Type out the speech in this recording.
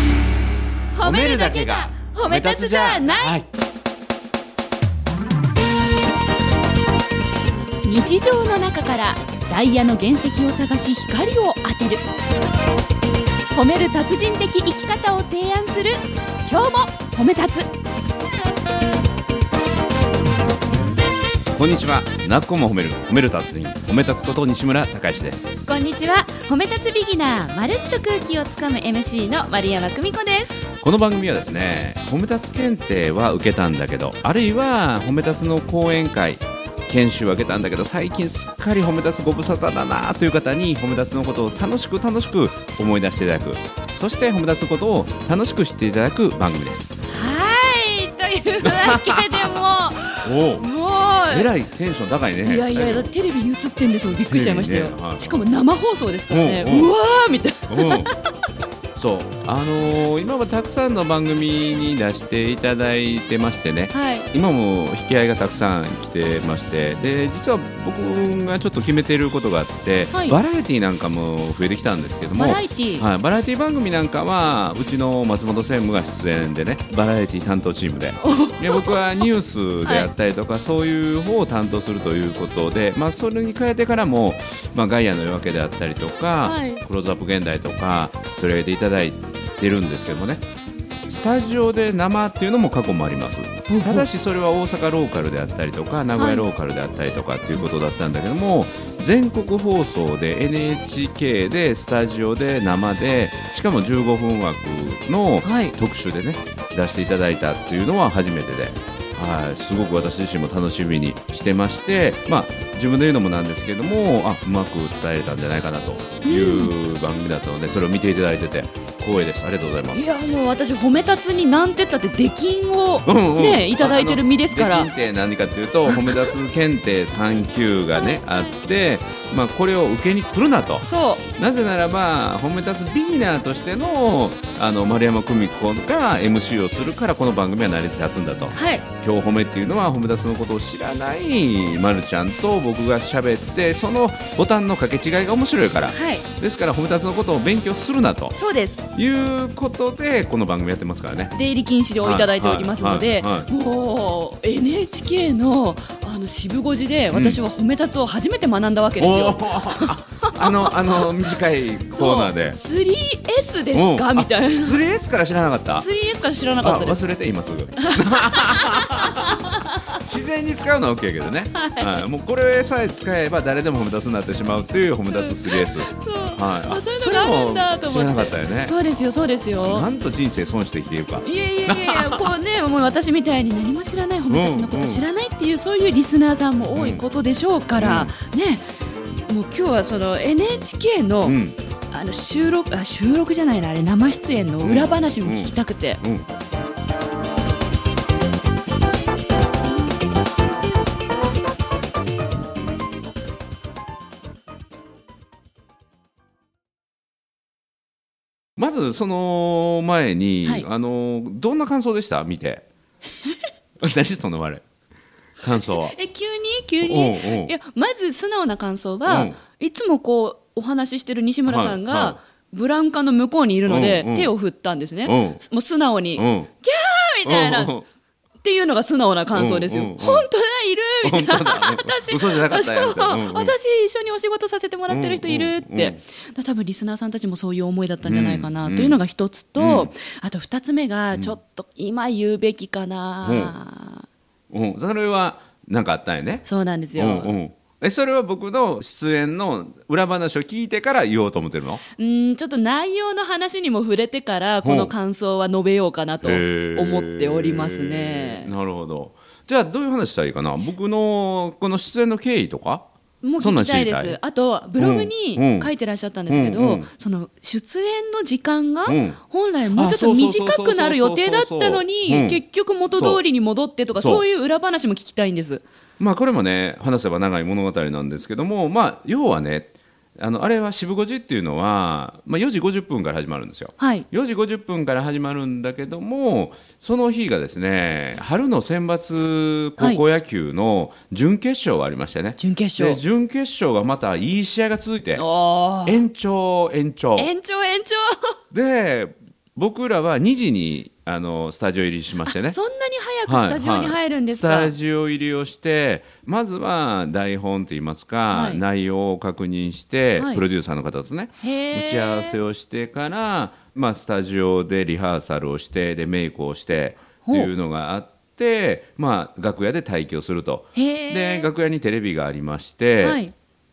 褒めるだけが褒め立つじゃないはい日常の中からダイヤの原石を探し光を当てる褒める達人的生き方を提案する今日も褒め立つこんにちはなっこも褒める褒める達人褒め立つこと西村孝之ですこんにちは褒め立つビギナーまるっと空気をつかむ MC の丸山久美子ですこの番組はですね褒め立つ検定は受けたんだけどあるいは褒め立つの講演会研修は受けたんだけど最近すっかり褒め立つご無沙汰だなという方に褒め立つのことを楽しく楽しく思い出していただくそして褒め立つことを楽しく知っていただく番組ですはいというわけでもおうもえらいテンション高い ねういやいやだってテレビに映ってんですよびっくりしちゃいましたよ、テレビねはいしかも生放送ですからねおうおううわーみたいなうんそうあのー今はたくさんの番組に出していただいてましてねはい今も引き合いがたくさん来てましてで実は僕がちょっと決めていることがあって、はいバラエティなんかも増えてきたんですけどもバラエティはい、バラエティ番組なんかはうちの松本専務が出演でねバラエティ担当チームでで僕はニュースであったりとか、そういう方を担当するということで、まあ、それに変えてからも「まあ、ガイアの夜明け」であったりとか「はいクローズアップ現代」とか取り上げていただいてるんですけどもねスタジオで生っていうのも過去もありますうんただしそれは大阪ローカルであったりとか名古屋ローカルであったりとかっていうことだったんだけども、全国放送で NHK でスタジオで生でしかも15分枠のはい特集でね出していただいたっていうのは初めてで。はい、すごく私自身も楽しみにしてまして、まあ、自分で言うのもなんですけれどもあうまく伝えれたんじゃないかなという番組だったので、それを見ていただいてて光栄ですありがとうございますい。やもう私褒め立つになんてったって出禁をうんうんねいただいてる身ですかあらの出禁って何かとい うと褒め立つ検定3級がねあって、まあ、これを受けに来るなとそなぜならば褒め立つビギナーとしてのあの丸山久美子が MC をするからこの番組は成り立つんだとうはい今日褒めっていうのは褒め立つのことを知らない丸ちゃんと僕が喋ってそのボタンの掛け違いが面白いからはいですから褒め立つのことを勉強するなとそうですいうことでこの番組やってますからね。出入り禁止令をいただいておりますので、はいはいはもう NHK のあの渋五時で私は褒め立つを初めて学んだわけですおよ。ー あのあの短いコーナーで。そう 3S ですかみたいな。スレースから知らなかった。 3S から知らなかあったです。忘れて 今すぐ。自然に使うのは OK やけどね、はい、もうこれさえ使えば誰でも褒め出すになってしまうという褒め出すスレ ースそう、はいあそういうのがあるんだと思って。それも知らなかったよねそうですよ、そうですなよ。んと人生損してきているかいやいやいやい や、こうね、もう私みたいに何も知らない褒め立つのこと知らないっていう、そういうリスナーさんも多いことでしょうから、ね。もう今日はその NHK の、うんあの収録あ収録じゃないなあれ生出演の裏話も聞きたくて、うんまずその前に、はいあのどんな感想でした 見て何その悪い感想はえ急に急におうおういやまず素直な感想うはんいつもこうお話ししてる西村さんが、はいはブランカの向こうにいるので、うんうん手を振ったんですね、うんもう素直に、うみんたいな、うんうんっていうのが素直な感想ですよ、うんうんうん本当だいるみたいな本当だうん私嘘じゃなかったよみたいなそううんうん私一緒にお仕事させてもらってる人いるって、うんうんうんだから多分リスナーさんたちもそういう思いだったんじゃないかな、うんというのが一つと、うんあと二つ目がちょっと今言うべきかな、うんそれはなんかあったんやねそうなんですよ、うんうんえそれは僕の出演の裏話を聞いてから言おうと思ってるのうんちょっと内容の話にも触れてからこの感想は述べようかなと思っておりますへーね。なるほどじゃあどういう話したらいいかな僕のこの出演の経緯とかもうそんな聞んき知たいりでたいす。あとブログうんうにん書いてらっしゃったんですけうんうどん、その出演の時間がうん本来もうちょっあそとうそうそうそう短くなる予定だったのうにん結局元通りに戻ってとかそうそういう裏話も聞きたいんです。まあこれもね話せば長い物語なんですけどもまあ要はねあのあれは渋5時っていうのは、まあ、4時50分から始まるんですよはい。 4時50分から始まるんだけどもその日がですね春の選抜高校野球の準決勝がありましてね、準決で勝。準決勝がまたいい試合が続いてあー延長延長延長延長。で僕らは2時にあのスタジオ入りしましてねあそんなに早くスタジオに入るんですか。はいはいスタジオ入りをしてまずは台本といいますか、はい内容を確認して、はいプロデューサーの方とねへ打ーち合わせをしてから、まあ、スタジオでリハーサルをしてでメイクをしてってほういうのがあって、まあ、楽屋で待機をすると。へーで楽屋にテレビがありまして、はい。